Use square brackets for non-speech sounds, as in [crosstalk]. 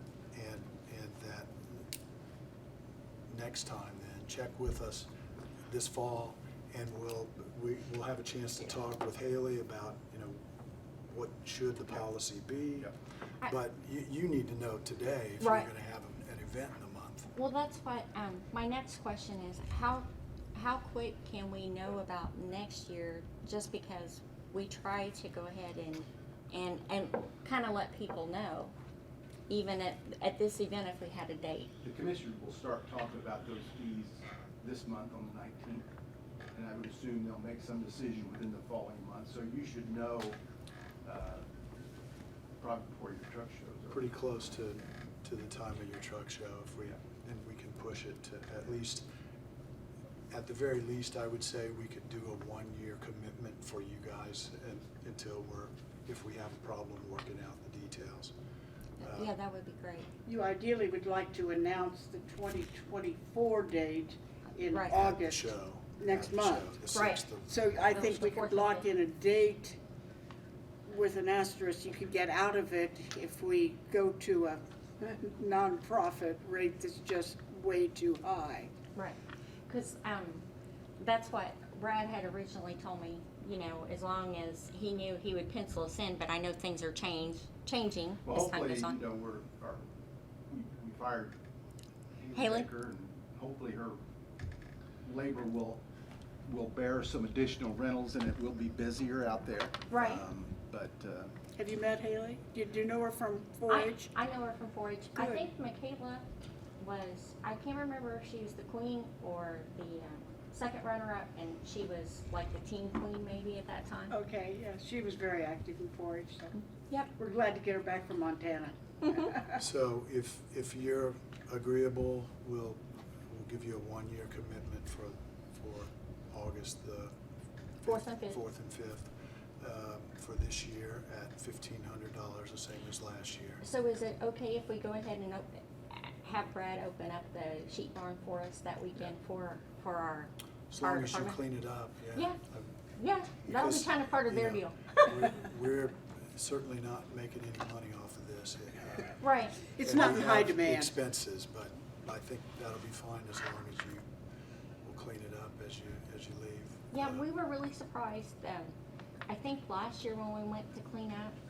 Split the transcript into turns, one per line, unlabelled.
next time then, check with us this fall, and we'll, we, we'll have a chance to talk with Haley about, you know, what should the policy be?
Yep.
I-
But you, you need to know today if you're
Right.
gonna have an an event in a month.
Well, that's what, um, my next question is, how, how quick can we know about next year? Just because we try to go ahead and, and, and kinda let people know, even at, at this event if we had a date.
The commissioners will start talking about those fees this month on the nineteenth. And I would assume they'll make some decision within the following month, so you should know, uh, probably before your truck shows up.
Pretty close to, to the time of your truck show, if we, and we can push it to at least, at the very least, I would say we could do a one-year commitment for you guys and, until we're, if we have a problem working out the details. Uh,
Yeah, that would be great.
You ideally would like to announce the twenty twenty-four date in
Right.
at the
August.
show,
next
at the show,
month.
the
Right.
6th of-
So I
That was
think
the
we
fourth
could
of
lock
it.
in a date with an asterisk, you could get out of it if we go to a [laughs] nonprofit rate that's just way too high.
Right. Cause, um, that's what Brad had originally told me, you know, as long as he knew he would pencil us in, but I know things are change, changing
Well,
as time
hopefully,
goes
you
on.
know, we're, our, we we fired
Haley?
Haley Baker, and hopefully her labor will, will bear some additional rentals, and it will be busier out there.
Right.
Um, But, uh,
Have you met Haley? Do you- do you know her from four
I,
H?
I know her from 4-H. I
Good.
think Michaela was, I can't remember if she was the queen or the um, second runner-up, and she was like the team queen maybe at that time.
Okay, yeah, she was very active in four H, so
Yep.
we're glad to get her back from Montana.
So if, if you're agreeable, we'll, we'll give you a one-year commitment for, for August the.
Fourth and fifth.
Fourth and fifth, uh, for this year at fifteen hundred dollars, the same as last year.
So is it okay if we go ahead and open, have Brad open up the sheet barn for us that weekend for, for our,
As
our
long as you
department?
clean it up, yeah.
Yeah.
I-
Yeah, that'll be
because,
kind of part of
you
their
know,
deal. [laughs]
we're- We're certainly not making any money off of this. It, uh,
Right,
It's
and
not
we
in high
have
demand.
Expenses, but I think that'll be fine as long as you will clean it up as you, as you leave.
yeah,
Uh,
we were really surprised, um, I think last year when we went to clean up,